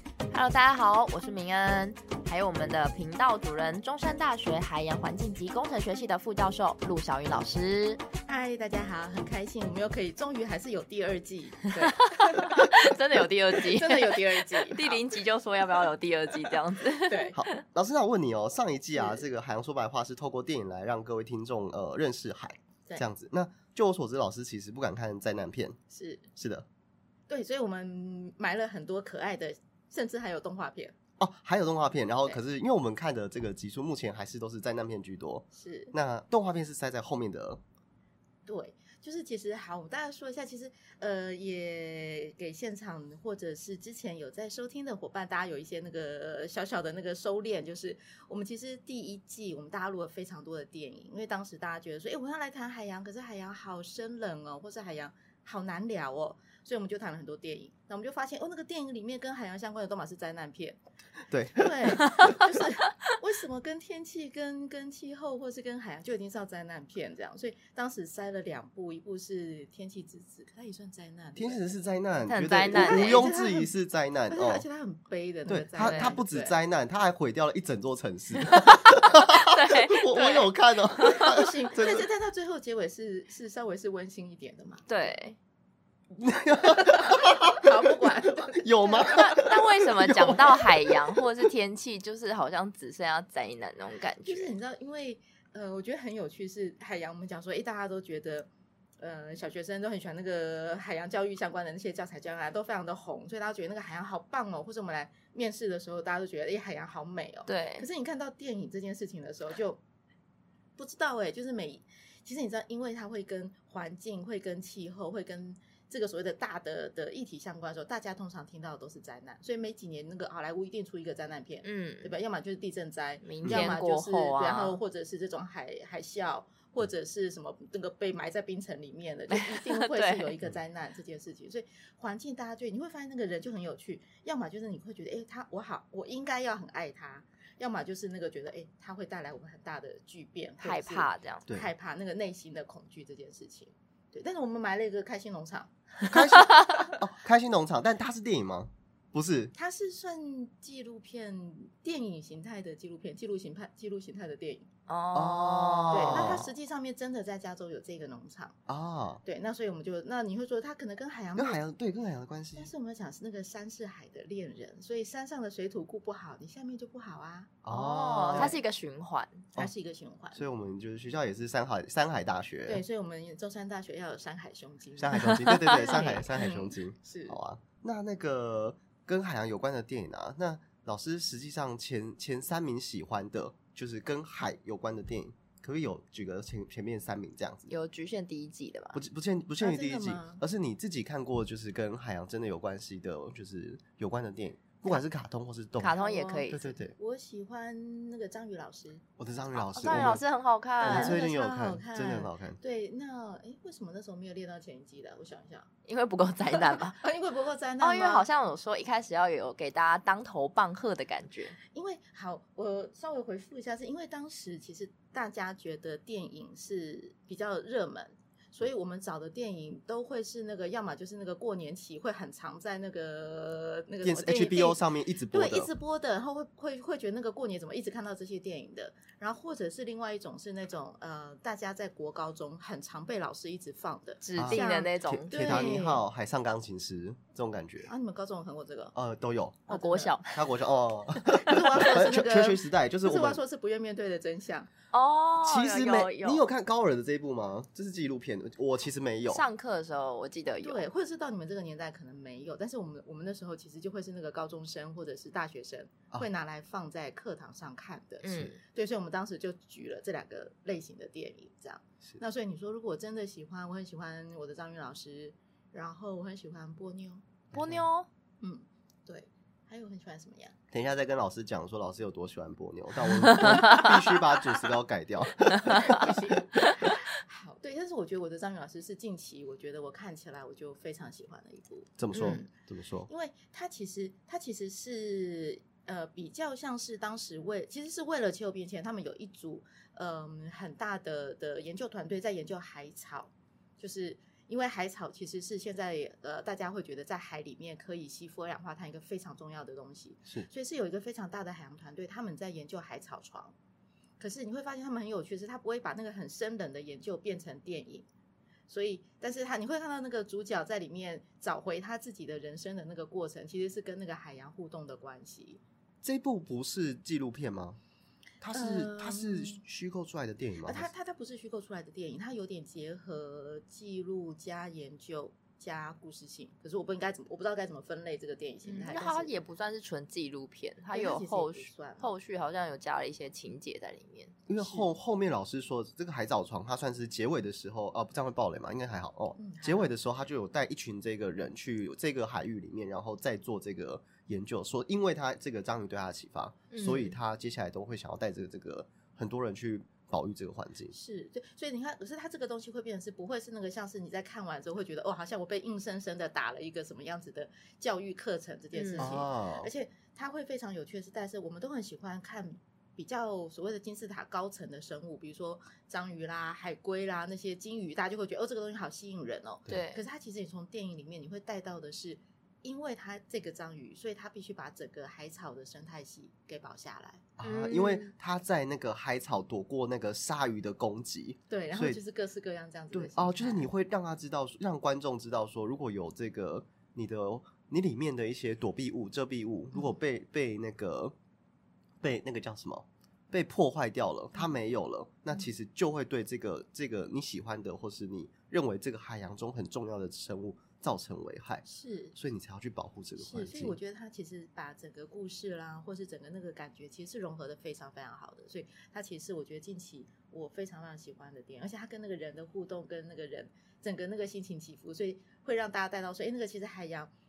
Hello，大家好，我是明恩，还有我们的频道主人，中山大学海洋环境及工程学系的副教授陆小云老师。嗨，大家好，很开心，我们又可以，终于还是有第二季， 真的有第二季，，对，真的有第二季第零集就说要不要有第二季这样子。好，对， 好，老师，那我问你哦，上一季啊，是这个《海洋说白话》是透过电影来让各位听众呃认识海，这对样子。那据我所知，老师其实不敢看灾难片。是，是的，对，所以我们买了很多可爱的，甚至还有动画片，哦，还有动画片，然后对可是因为我们看的这个集数，目前还是都是灾难片居多。是，那动画片是塞在后面的，哦对，就是其实好，我们大家说一下，其实呃，也给现场或者是之前有在收听的伙伴，大家有一些那个小小的那个收敛，就是我们其实第一季我们大家录了非常多的电影，因为当时大家觉得说，哎，我们要来谈海洋，可是海洋好生冷哦，或是海洋好难聊哦。所以我们就谈了很多电影，那我们就发现哦，那个电影里面跟海洋相关的都嘛是灾难片，对，对，就是 为什么跟天气、跟跟气候，或是跟海洋，就一定是要灾难片这样。所以当时塞了两部，一部是《天气之子》，可它也算灾难。天气使是灾难，它很觉灾得难毋欸庸置疑是灾难而且而哦且。它很悲的那对个灾难。他，他不止对，灾难，他还毁掉了一整座城市。 对，我我有看 哦，不行， 真的但是但到最后结尾是是稍微是温馨一点的嘛。对，好，不 管有吗？那那为什么讲到海洋或者是天气，就是好像只剩下灾难那种感觉？就是你知道，因为呃，我觉得很有趣是海洋，我们讲说，诶，大家都觉得。呃，小学生都很喜欢那个海洋教育相关的那些教材教案啊，都非常的红，所以大家觉得那个海洋好棒哦。或者我们来面试的时候，大家都觉得诶，海洋好美哦。对可，是你看到电影这件事情的时候，就不知道哎、就是每其实你知道，因为它会跟环境、会跟气候、会跟这个所谓的大的的议题相关的时候，大家通常听到的都是灾难，所以每几年那个好莱坞一定出一个灾难片，对嗯，吧？要么就是地震灾，明要天么过就是后然啊后，或者是这种海海啸。或者是什么那个被埋在冰层里面的，就一 定会对是有一个灾难这件事情。所以环境大家就你会发现那个人就很有趣，要么就是你会觉得，哎、他我好，我应该要很爱他；要么就是那个觉得，哎、他会带来我们很大的巨变，或者害是怕这样。对害怕那个内心的恐惧这件事情。对，但是我们买了一个开心农场，开 心哦，开心农场，但它是电影吗？不是，它是算纪录片电影形态的纪录片，记录形态记录形态的电影。哦，对，那它实际上面真的在加州有这个农场，啊，对，那所以我们就那你会说它可能跟海洋没跟有海洋对跟海洋的关系但是我们讲是那个山是海的恋人，所以山上的水土顾不好，你下面就不好啊，哦，它它是一个循环，它是一个循环。哦所以我们就是学校也是山海山海大学，对，所以我们中山大学要有山海胸襟。山 海雄经，对对对，对山海山海嗯雄经，是好啊。那那个跟海洋有关的电影啊，那老师实际上前前三名喜欢的就是跟海有关的电影，可不可以有举个前前面三名这样子？有局限第一季的吧不？不限不限于啊真第一的季，吗而是你自己看过就是跟海洋真的有关系的，就是有关的电影，不管是卡通或是动画。卡通也可以对，对对，我喜欢那个章鱼老师。我的章鱼哦老师，哦张宇我老们师很好我看们嗯，最近有那个超好看，真的很看好看。对，那哎，为什么那时候没有列到前一季的？我想一下， 因为不够灾难吧？啊，因为不够灾难吗哦，因为好像有说一开始要有给大家当头棒喝的感觉，因为好，我稍微回复一下，是因为当时其实大家觉得电影是比较热门，所以我们找的电影都会是那个，要么就是那个过年期会很常在那个那个什电么视电影 HBO 上面一直播对的，一直播的，然后会会会觉得那个过年怎么一直看到这些电影的，然后或者是另外一种是那种呃，大家在国高中很常被老师一直放的指定的那种铁铁达尼啊对号、海上钢琴师这种感觉，啊，你们高中有看过这个？呃，都有。哦，国小他国上哦，可是我要 说的是那个求学时代就是不是我我要们。说是不愿面对的真相。哦，其实没，有你有看高尔的这一部吗？这是纪录片，我其实没有。上课的时候，我记得有，对，或者是到你们这个年代可能没有，但是我们我们那时候其实就会是那个高中生或者是大学生、啊会拿来放在课堂上看的。哦嗯，对，所以我们当时就举了这两个类型的电影，这样是。那所以你说，如果我真的喜欢，我很喜欢我的张云老师，然后我很喜欢波妞，波妞嗯，对，还有很喜欢什么呀？ 等一下再跟老师讲说老师有多喜欢波妞，但我我必须把主词都改掉。不行好，对，但是我我觉得我的张宇老师是近期我觉得我看起来我就非常喜欢的一部，怎么说嗯？怎么说？因为它其实它其实是呃比较像是当时为其实是为了气候变迁，他们有一组嗯、很大的的研究团队在研究海草，就是。因为海草其实是现在呃，大家会觉得在海里面可以吸附二氧化碳一个非常重要的东西，是所以是有一个非常大的海洋团队，他们在研究海草床。可是你会发现他们很有趣，是他不会把那个很深冷的研究变成电影。所以，但是他你会看到那个主角在里面找回他自己的人生的那个过程，其实是跟那个海洋互动的关系。这部不是纪录片吗？它是它是嗯虚构出来的电影吗啊，？他还是他他不是虚构出来的电影，他有点结合记录加研究加故事性。可是我不应该怎么，我不知道该怎么分类这个电影形态。嗯那但它是也不算是纯纪录片，它对它有其实也后不续算啊后续好像有加了一些情节在里面。因为后后面老师说这个海藻床，它算是结尾的时候哦，这样会爆雷嘛？应该还好哦。嗯还好结尾的时候，他就有带一群这个人去这个海域里面，然后再做这个研究。说，因为他这个章鱼对他的启发，嗯所以他接下来都会想要带着这个很多人去保育这个环境。是对，所以你看，可是它这个东西会变成是不会是那个像是你在看完之后会觉得哦，好像我被硬生生的打了一个什么样子的教育课程这件事嗯情，啊而，且它会非常有趣的是，但是我们都很喜欢看比较所谓的金字塔高层的生物，比如说章鱼啦、海龟啦那些金鱼，大家就会觉得哦，这个东西好吸引人哦。对对，可是它其实你从电影里面你会带到的是，因为它这个章鱼，所以它必须把整个海草的生态系给保下来。啊，嗯因为他在那个海草躲过那个鲨鱼的攻击，对，然后所以就是各式各样这样子的对形哦，就是态你会让他知道，让观众知道说，如果有这个你的你里面的一些躲避物、遮蔽物，如果嗯被被那个被那个叫什么被破坏掉了，它没有了，那嗯其实就会对这个这个你喜欢的或是你认为这个海洋中很重要的生物造成危害，是所以你才要去保护这个环是，所以境我。觉得他其实把整个故事啦，或是整个那个感觉，其实是融合的非常非常好的。所以他其实是我觉得近期我非常非常喜欢的电影，而且他跟那个人的互动，跟那个人整个那个心情起伏，所以会让大家带到说，哎，那个其实海洋。